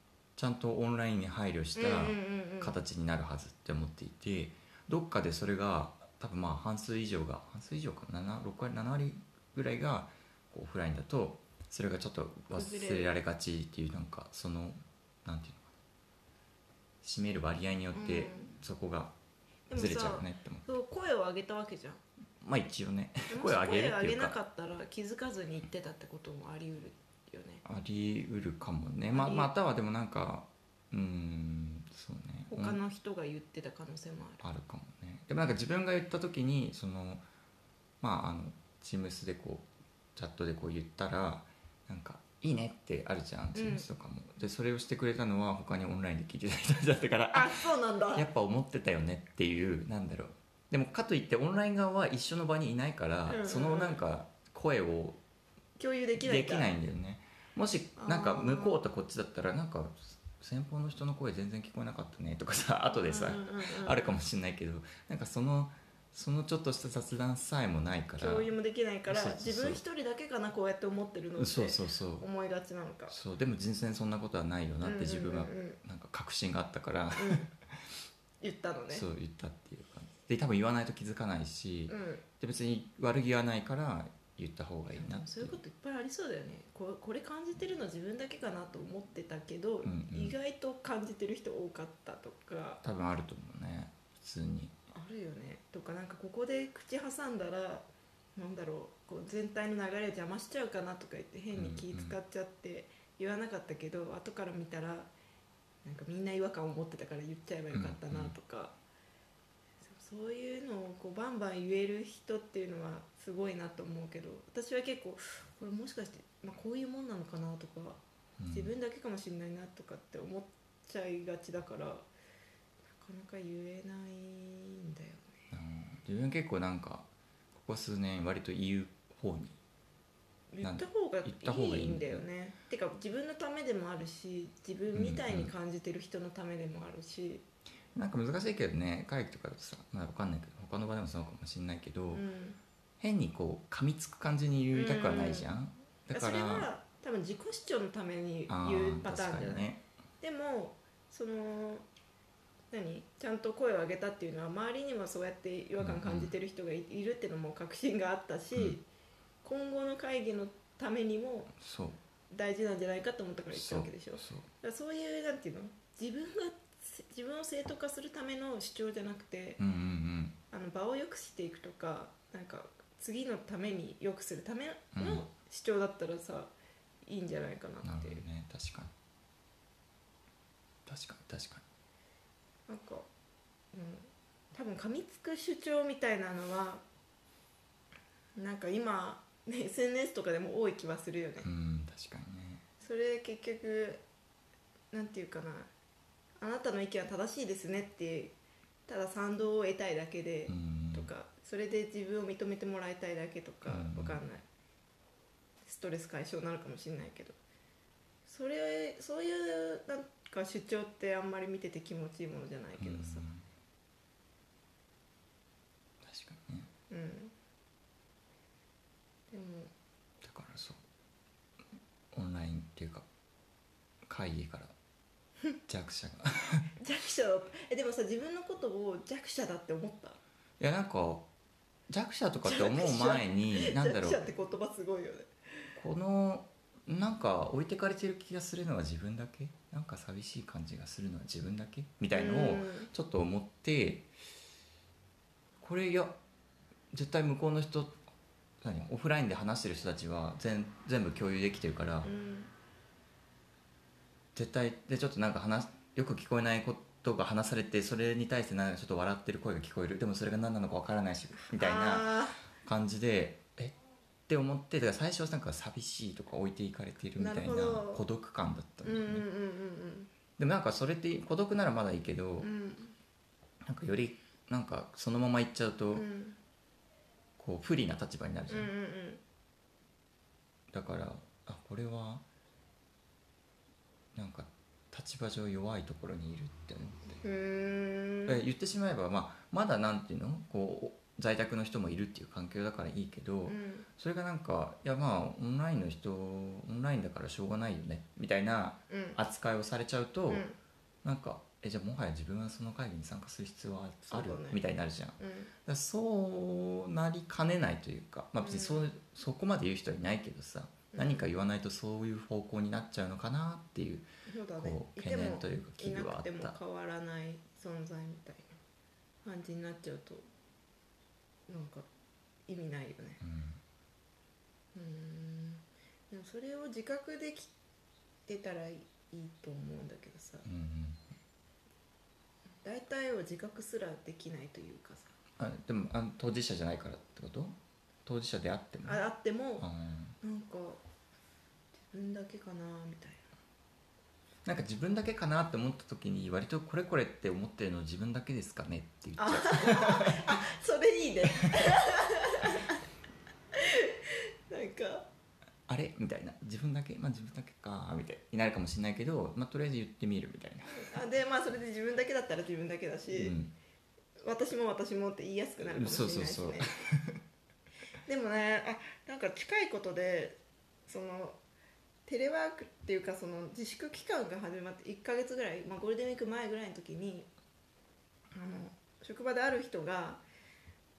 ちゃんとオンラインに配慮した形になるはずって思っていてどっかでそれが多分まあ半数以上が半数以上かな？7 6割7割ぐらいがオフラインだとそれがちょっと忘れられがちっていうなんかそのなんていうのかな？占める割合によってうん。そこがずれちゃさうねって思うそう声を上げたわけじゃん。まあ一応ね。声を上げる声をっていうか。上げなかったら気づかずに言ってたってこともあり得るよね。ありうるかもね、ままたはでもなんかうーんそうね。他の人が言ってた可能性もある。あるかもね。でもなんか自分が言った時にそのまああの Teams でこうチャットでこう言ったらなんか「いいね」ってあるじゃん Teams とかも、でそれをしてくれたのは他にオンラインで聞いてた人だったからあそうなんだ。やっぱ思ってたよねっていうなんだろう。でもかといってオンライン側は一緒の場にいないから、そのなんか声を共有できないできないんだよねもしなんか向こうとこっちだったらなんか先方の人の声全然聞こえなかったねとかさ 後でさ、あるかもしれないけどなんかそのそのちょっとした雑談さえもないから。共有もできないから自分一人だけかなこうやって思ってるのってそうそうそう。思いがちなのか。そうでも全然そんなことはないよなって自分はなんか確信があったから、うん。言ったのね。そう言ったっていう感じ。で多分言わないと気づかないし、うん。で別に悪気はないから言った方がいいなそういうこといっぱいありそうだよね。ここれ感じてるの自分だけかなと思ってたけど、うんうん。意外と感じてる人多かったとか。多分あると思うね。普通に。あるよね。とかなんかここで口挟んだらなんだろう。こう全体の流れを邪魔しちゃうかなとか言って変に気使っちゃって言わなかったけど、後から見たらなんかみんな違和感を持ってたから言っちゃえばよかったなとか、そういうのをこうバンバン言える人っていうのはすごいなと思うけど私は結構これもしかして、まあ、こういうもんなのかなとかうん。自分だけかもしれないなとかって思っちゃいがちだからなかなか言えないんだよね。うん。自分結構なんかここ数年割と言う方に言った方がいいんだよね。てか自分のためでもあるし自分みたいに感じてる人のためでもあるし、なんか難しいけどね会議とかだとさまだ分かんないけど他の場でもそうかもしれないけど、うん。変にこう噛みつく感じに言いたくはないじゃん、だかそれらは多分自己主張のためにあ言うパターンじゃない、ね。でもその何ちゃんと声を上げたっていうのは周りにもそうやって違和感感じてる人がいいるっていうのも確信があったし、うん。今後の会議のためにもそう。大事なんじゃないかと思ったから言ったわけでしょ。そうらそういうなんていうの自分が自分を正当化するための主張じゃなくて、うんうんうん。あの場を良くしていくとかなんか次のために良くするためうんの主張だったらさ、いいんじゃないかなってなるほどね。確かに。確かに確かなんか、うん、多分噛みつく主張みたいなのはなんか今、ね、SNS とかでも多い気はするよね、にうん確かにね。それ結局なんていうかなあなたの意見は正しいですねってただ賛同を得たいだけでうん。とかそれで自分を認めてもらいたいだけとかうん。わかんない。ストレス解消になるかもしれないけど。それそういうなんか主張ってあんまり見てて気持ちいいものじゃないけどさ。うん。確かにね。うん。でも。だからそう。オンラインっていうか会議から 弱者が。弱者。だえでもさ自分のことを弱者だって思った？いやなんか弱者とかって思う前になんだろう。弱者って言葉すごいよね。このなんか置いてかれてる気がするのは自分だけ？なんか寂しい感じがするのは自分だけ？みたいのをうん。ちょっと思ってこれいや絶対向こうの人何？オフラインで話してる人たちは全全部共有できてるから、うん絶対でちょっとなんか話よく聞こえないことが話されてそれに対してなんかちょっと笑ってる声が聞こえる。でもそれが何なのかわからないしみたいなあ感じでえ？って思ってだから最初はなんか寂しいとか置いていかれているみたいな孤独感だったんーうんうんだよね、うんでもなんかそれって孤独ならまだいいけど、うんうん。なんかよりなんかそのまま行っちゃうと、うん。こう不利な立場になるじゃん、うんうんうん。だからあこれはなんか立場上弱いところにいるって思って。言ってしまえば、まあ、まだなんていうの？こう在宅の人もいるっていう環境だからいいけど、うん。それがなんかいやまあオンラインの人オンラインだからしょうがないよねみたいなうん。扱いをされちゃうと、うん。なんかえじゃあもはや自分はその会議に参加する必要はある、ね。みたいになるじゃん。うん。らそうなりかねないというか、まあ、別にそう、そこまで言う人はいないけどさ、うん何か言わないとそういう方向になっちゃうのかなっていうこう懸念というか危惧はあったくても変わらない存在みたいな感じになっちゃうとなんか意味ないよね。うん。うん。でもそれを自覚できてたらいいと思うんだけどさ。うんうん。大体を自覚すらできないというかさ。あでもあの当事者じゃないからってこと？当事者であっても？ああっても。あなん分だけかなみたいーなんか自分だけかなって思った時に割とこれこれって思ってるの自分だけですかねって言っちゃう。なそれいいね。なんか。あれ？みたいな。自分だけ？まあ自分だけか。みたいになるかもしれないけど、まあ、とりあえず言ってみるみたいな、あでまあそれで自分だけだったら自分だけだし、うん、私も私もって言いやすくなるかもしれないしね。そうそうそう。でもねあなんか近いことでそのテレワークっていうかその自粛期間が始まって1ヶ月ぐらい、まあ、ゴールデンウィーク前ぐらいの時にあの職場である人が